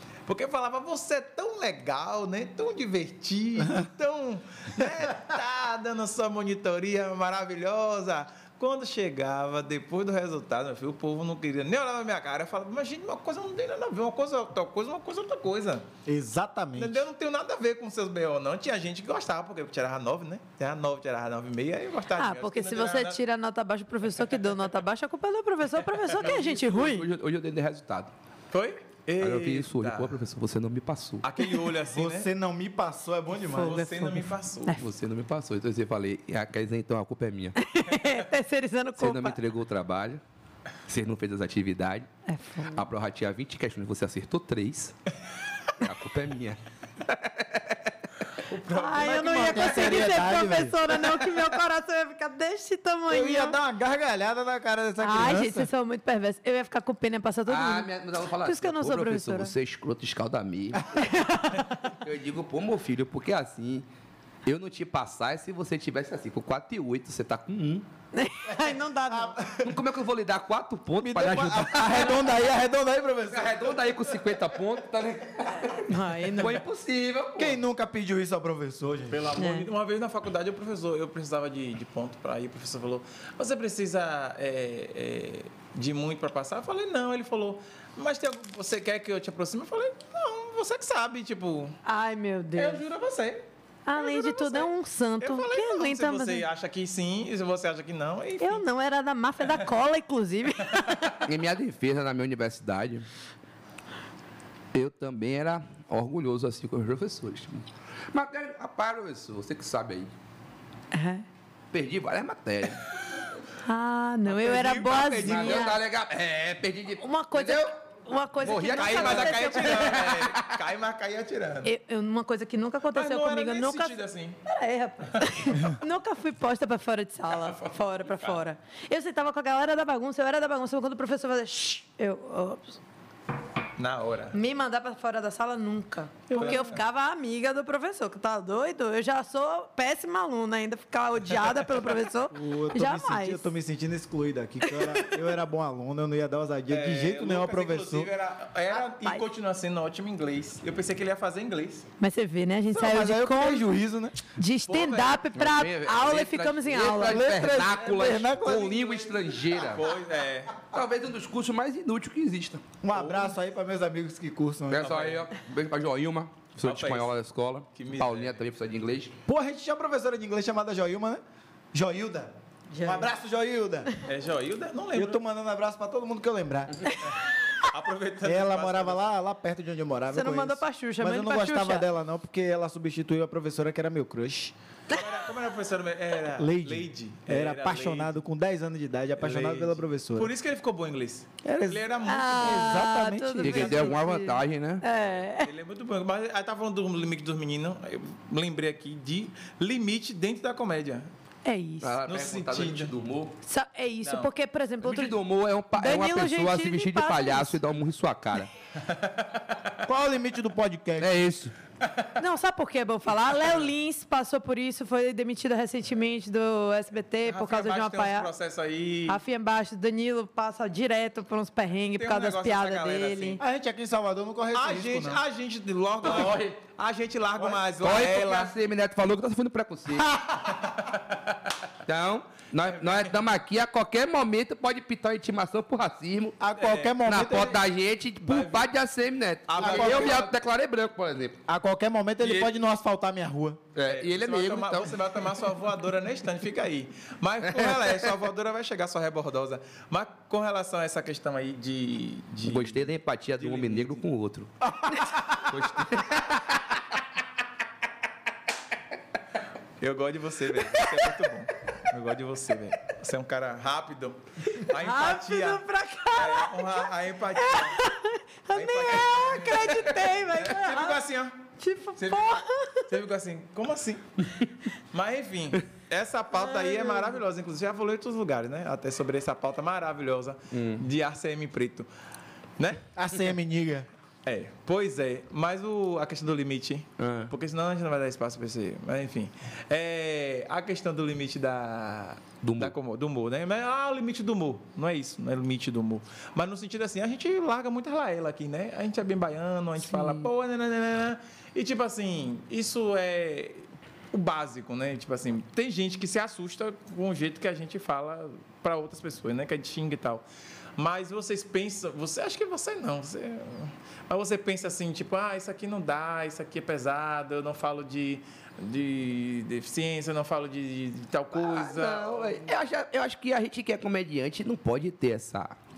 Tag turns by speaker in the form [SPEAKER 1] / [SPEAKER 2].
[SPEAKER 1] Porque falava, você é tão legal, né? Tão divertido, tão. Né? Tá dando sua monitoria maravilhosa. Quando chegava, depois do resultado, meu filho, o povo não queria nem olhar na minha cara. Eu falava, mas gente, uma coisa não tem nada a ver, uma coisa é outra coisa, uma coisa é outra coisa.
[SPEAKER 2] Exatamente.
[SPEAKER 1] Entendeu? Não tem nada a ver com seus B.O. não. Tinha gente que gostava, porque eu tirava nove, né? Tirava nove, tirava nove e meia, aí eu gostava de
[SPEAKER 3] Ah,
[SPEAKER 1] mim. Os
[SPEAKER 3] porque
[SPEAKER 1] que
[SPEAKER 3] se
[SPEAKER 1] não
[SPEAKER 3] você
[SPEAKER 1] tiravam
[SPEAKER 3] tira nota baixa, o professor que deu nota baixa, a culpa é do professor. O professor que é gente ruim.
[SPEAKER 4] Hoje, hoje eu dei resultado.
[SPEAKER 1] nada- Foi?
[SPEAKER 4] Aí eu vi isso hoje. Pô, professor, você não me passou.
[SPEAKER 1] Aquele olho assim, né?
[SPEAKER 5] Você não me passou, é bom demais.
[SPEAKER 3] Foda,
[SPEAKER 1] Você
[SPEAKER 3] foda.
[SPEAKER 1] não me
[SPEAKER 3] É.
[SPEAKER 1] passou.
[SPEAKER 4] Você não me passou. Então eu falei, ah, quer dizer, então a culpa é minha.
[SPEAKER 3] Terceirizando
[SPEAKER 4] Você não me
[SPEAKER 3] culpa.
[SPEAKER 4] entregou o trabalho. Você não fez as atividades.
[SPEAKER 3] É foda.
[SPEAKER 4] A prova tinha 20 questões, você acertou 3. A culpa é minha.
[SPEAKER 3] Ai, eu não ia conseguir ser professora, não, que meu coração ia ficar deste tamanho.
[SPEAKER 5] Eu ia dar uma gargalhada na cara dessa criança.
[SPEAKER 3] Ai, gente, vocês são muito perversos. Eu ia ficar com pena e ia passar todo
[SPEAKER 4] Ah,
[SPEAKER 3] mundo.
[SPEAKER 4] minha, mas ela fala
[SPEAKER 3] Por isso que eu não
[SPEAKER 4] "Pô,
[SPEAKER 3] sou
[SPEAKER 4] professor,
[SPEAKER 3] professora.
[SPEAKER 4] Você é escroto, escalda mesmo. eu digo, pô, meu filho, porque assim, eu não te passar e se você tivesse assim, com 4 e 8, você tá com 1.
[SPEAKER 3] Ai, não dá, não.
[SPEAKER 4] Como é que eu vou lhe dar 4 pontos
[SPEAKER 5] Me deu
[SPEAKER 4] para lhe
[SPEAKER 5] uma-
[SPEAKER 4] ajudar?
[SPEAKER 5] a- Arredonda aí, arredonda aí,
[SPEAKER 4] Você
[SPEAKER 5] professor.
[SPEAKER 4] arredonda aí com 50 pontos, tá ligado?
[SPEAKER 3] Ai, não.
[SPEAKER 4] Foi impossível, pô.
[SPEAKER 5] Quem nunca pediu isso ao professor, gente?
[SPEAKER 1] Pelo amor
[SPEAKER 3] É.
[SPEAKER 1] de Deus. Uma vez na faculdade, o professor, eu precisava de, de ponto para ir. O professor falou: Você precisa é, é, de muito para passar? Eu falei: Não. Ele falou: Mas tem algum- você quer que eu te aproxime? Eu falei: Não, você que sabe. Tipo,
[SPEAKER 3] Ai, meu
[SPEAKER 1] eu
[SPEAKER 3] Deus.
[SPEAKER 1] juro a você.
[SPEAKER 3] Além de
[SPEAKER 1] juro a
[SPEAKER 3] tudo, é
[SPEAKER 1] você.
[SPEAKER 3] um santo.
[SPEAKER 1] Eu falei:
[SPEAKER 3] Quem
[SPEAKER 1] não,
[SPEAKER 3] aguenta
[SPEAKER 1] Se você
[SPEAKER 3] mas-
[SPEAKER 1] acha que sim, e se você acha que não, enfim.
[SPEAKER 3] Eu não, era da máfia da cola, inclusive.
[SPEAKER 4] Em minha defesa, na minha universidade, eu também era orgulhoso assim com os professores. Tipo, Matéria, rapaz, professor, você que sabe aí.
[SPEAKER 3] É.
[SPEAKER 4] Perdi várias matérias.
[SPEAKER 3] ah, não, eu era
[SPEAKER 4] Perdi, não,
[SPEAKER 3] boazinha.
[SPEAKER 4] tá legal. É, perdi de.
[SPEAKER 3] Uma coisa,
[SPEAKER 4] Entendeu?
[SPEAKER 3] uma coisa
[SPEAKER 4] Morria,
[SPEAKER 3] que nunca
[SPEAKER 4] caía,
[SPEAKER 1] Cai, mas a caia
[SPEAKER 3] aconteceu comigo.
[SPEAKER 1] atirando. É, cai, mas caia atirando.
[SPEAKER 3] Eu- eu- uma coisa que nunca
[SPEAKER 1] Mas
[SPEAKER 3] aconteceu
[SPEAKER 1] não era
[SPEAKER 3] comigo. eu
[SPEAKER 1] nesse
[SPEAKER 3] nunca
[SPEAKER 1] sentido assim.
[SPEAKER 3] É, rapaz. Nunca fui posta pra fora de sala. Fora, pra fora. Eu sentava com a galera da bagunça, eu era da bagunça. Quando o professor fazia... "Shh", Eu, ó,
[SPEAKER 1] Na hora.
[SPEAKER 3] me mandar pra fora da sala, nunca. Porque eu ficava amiga do professor, que tá doido. Eu já sou péssima aluna ainda. Ficar odiada pelo professor,
[SPEAKER 5] Eu tô, me
[SPEAKER 3] jamais.
[SPEAKER 5] sentindo, eu tô me sentindo excluído aqui. que Eu era, eu era bom aluno, eu não ia dar ousadia de
[SPEAKER 1] É,
[SPEAKER 5] jeito
[SPEAKER 1] o
[SPEAKER 5] nenhum ao
[SPEAKER 1] Lucas,
[SPEAKER 5] professor.
[SPEAKER 1] inclusive, é. Era, era e
[SPEAKER 3] Rapaz.
[SPEAKER 1] continua sendo ótimo em inglês. Eu pensei que ele ia fazer inglês.
[SPEAKER 3] Mas você vê, né? A gente
[SPEAKER 5] Não,
[SPEAKER 3] saiu
[SPEAKER 5] mas aí
[SPEAKER 3] de,
[SPEAKER 5] eu
[SPEAKER 3] com-
[SPEAKER 5] fiquei juízo, né?
[SPEAKER 3] de stand-up pra
[SPEAKER 4] Vê,
[SPEAKER 3] aula e
[SPEAKER 4] letras-
[SPEAKER 3] ficamos em
[SPEAKER 4] letras
[SPEAKER 3] aula.
[SPEAKER 4] vernáculas
[SPEAKER 5] vernáculas.
[SPEAKER 4] com língua
[SPEAKER 5] Tá.
[SPEAKER 4] estrangeira.
[SPEAKER 1] Pois é.
[SPEAKER 4] Talvez um dos cursos mais inúteis que exista.
[SPEAKER 5] Um abraço aí pra meus amigos que cursam.
[SPEAKER 1] É.
[SPEAKER 5] aí.
[SPEAKER 4] Pessoal aí, ó. Um Beijo pra Joilma, professora de
[SPEAKER 1] Rapaz.
[SPEAKER 4] espanhola da escola.
[SPEAKER 1] Que miséria.
[SPEAKER 4] Paulinha também, professora de inglês.
[SPEAKER 5] Pô, a gente tinha uma professora de inglês chamada Joilma, né? Joilda. Um
[SPEAKER 3] Joilda.
[SPEAKER 5] abraço, Joilda.
[SPEAKER 1] É Joilda? Não lembro.
[SPEAKER 5] Eu tô mandando abraço pra todo mundo que eu lembrar.
[SPEAKER 1] aproveitando.
[SPEAKER 5] Ela
[SPEAKER 1] o
[SPEAKER 5] morava
[SPEAKER 1] espaço.
[SPEAKER 5] lá, lá perto de onde eu morava.
[SPEAKER 3] Você
[SPEAKER 5] eu
[SPEAKER 3] não mandou
[SPEAKER 5] conheço.
[SPEAKER 3] pra Xuxa,
[SPEAKER 5] Mas
[SPEAKER 3] manda
[SPEAKER 5] eu não
[SPEAKER 3] pra
[SPEAKER 5] gostava
[SPEAKER 3] Xuxa.
[SPEAKER 5] dela, não, porque ela substituiu a professora que era meu crush.
[SPEAKER 1] Como era, como era a professora? Era
[SPEAKER 5] Lady. Era,
[SPEAKER 1] Ah, Lady.
[SPEAKER 5] apaixonado com 10 anos de idade, apaixonado
[SPEAKER 1] Lady.
[SPEAKER 5] pela professora.
[SPEAKER 1] Por isso que ele ficou bom em inglês.
[SPEAKER 5] Era-
[SPEAKER 1] Ele era muito
[SPEAKER 3] Ah,
[SPEAKER 5] Exatamente
[SPEAKER 3] tudo
[SPEAKER 5] isso.
[SPEAKER 4] Tem que
[SPEAKER 3] bem,
[SPEAKER 4] ter alguma
[SPEAKER 3] entendi.
[SPEAKER 4] vantagem, né?
[SPEAKER 3] É.
[SPEAKER 1] bom. Ele é muito bom. Mas aí tá falando do limite dos meninos. Eu lembrei aqui de limite dentro da comédia.
[SPEAKER 3] É isso.
[SPEAKER 4] Ah,
[SPEAKER 1] No
[SPEAKER 4] perguntar do
[SPEAKER 1] sentido.
[SPEAKER 4] limite do humor.
[SPEAKER 3] Só- é isso,
[SPEAKER 1] Não.
[SPEAKER 3] porque, por
[SPEAKER 4] O
[SPEAKER 3] exemplo, outro
[SPEAKER 4] limite do humor é, um pa- é uma
[SPEAKER 3] Danilo
[SPEAKER 4] pessoa se
[SPEAKER 3] Gentili
[SPEAKER 4] vestir de
[SPEAKER 3] passa
[SPEAKER 4] palhaço
[SPEAKER 3] isso.
[SPEAKER 4] e dar um murro em sua cara.
[SPEAKER 5] Qual é o limite do podcast?
[SPEAKER 4] É isso.
[SPEAKER 3] Não, sabe por que é bom falar? Léo Lins passou por isso, foi demitido recentemente do SBT É por causa de uma
[SPEAKER 1] Tem uns
[SPEAKER 3] palhaça.
[SPEAKER 1] processos aí.
[SPEAKER 3] Rafinha Baixo, Danilo passa direto por uns perrengues
[SPEAKER 1] Tem
[SPEAKER 3] por
[SPEAKER 1] um
[SPEAKER 3] causa das
[SPEAKER 1] negócio dessa
[SPEAKER 3] piadas
[SPEAKER 1] galera, assim.
[SPEAKER 3] dele.
[SPEAKER 5] A gente aqui em Salvador não corre esse
[SPEAKER 1] A
[SPEAKER 5] risco,
[SPEAKER 1] gente,
[SPEAKER 5] não.
[SPEAKER 1] a gente logo.
[SPEAKER 4] Corre.
[SPEAKER 1] A gente larga umas
[SPEAKER 4] Olha porque a
[SPEAKER 1] laelas.
[SPEAKER 4] CM Neto falou que tá sofrendo preconceito. então, nós nós estamos aqui, a qualquer momento pode pitar uma intimação por racismo. É.
[SPEAKER 5] A qualquer
[SPEAKER 4] na
[SPEAKER 5] momento.
[SPEAKER 4] porta
[SPEAKER 5] Ele,
[SPEAKER 4] da gente, por parte de ACM Neto.
[SPEAKER 1] Ah, vai
[SPEAKER 4] eu
[SPEAKER 1] ver.
[SPEAKER 4] me autodeclarei branco, por exemplo.
[SPEAKER 5] a qualquer momento ele
[SPEAKER 1] E
[SPEAKER 5] pode não asfaltar minha rua.
[SPEAKER 4] É, e ele é
[SPEAKER 1] Você vai
[SPEAKER 4] negro,
[SPEAKER 1] tomar-
[SPEAKER 4] então.
[SPEAKER 1] Você vai tomar sua voadora na estante, fica aí. Mas com relação, sua voadora vai chegar, sua rebordosa. Mas com relação a essa questão aí de. de-
[SPEAKER 4] Gostei da empatia do homem negro com o outro.
[SPEAKER 1] Eu gosto de você, velho. Você é muito bom. Eu gosto de você, velho. Você é um cara rápido. A empatia.
[SPEAKER 3] Rápido Ah, pra
[SPEAKER 1] É,
[SPEAKER 3] caralho.
[SPEAKER 1] a, a empatia. A
[SPEAKER 3] Nem
[SPEAKER 1] empatia.
[SPEAKER 3] eu acreditei,
[SPEAKER 1] Você ficou
[SPEAKER 3] velho.
[SPEAKER 1] assim, ó.
[SPEAKER 3] Tipo,
[SPEAKER 1] Você ficou-
[SPEAKER 3] porra.
[SPEAKER 1] Você ficou assim, como assim? Mas enfim, essa pauta aí é maravilhosa. Inclusive, já falei em outros lugares, né? Até sobre essa pauta maravilhosa
[SPEAKER 4] Hum.
[SPEAKER 1] de ACM Preto. Né?
[SPEAKER 5] A CM niga.
[SPEAKER 1] É, pois é. Mas o, a questão do limite,
[SPEAKER 4] É.
[SPEAKER 1] porque senão a gente não vai dar espaço pra esse... Mas enfim, é, a questão do limite da...
[SPEAKER 4] Do humor.
[SPEAKER 1] da como- do humor, né? Mas, ah, o limite do humor. Não é isso, não é o limite do humor. Mas no sentido assim, a gente larga muita laela aqui, né? A gente é bem baiano, a gente fala, pô, né, nananana. E tipo assim, isso é o básico, né? Tipo assim, tem gente que se assusta com o jeito que a gente fala pra outras pessoas, né? Que a gente xinga e tal. Mas vocês pensam, você acho que você não, você, mas você pensa assim, tipo, ah, isso aqui não dá, isso aqui é pesado, eu não falo de, de deficiência, eu não falo de, de tal
[SPEAKER 4] Ah,
[SPEAKER 1] coisa.
[SPEAKER 4] não, eu acho, eu acho que a gente que é comediante não pode ter essa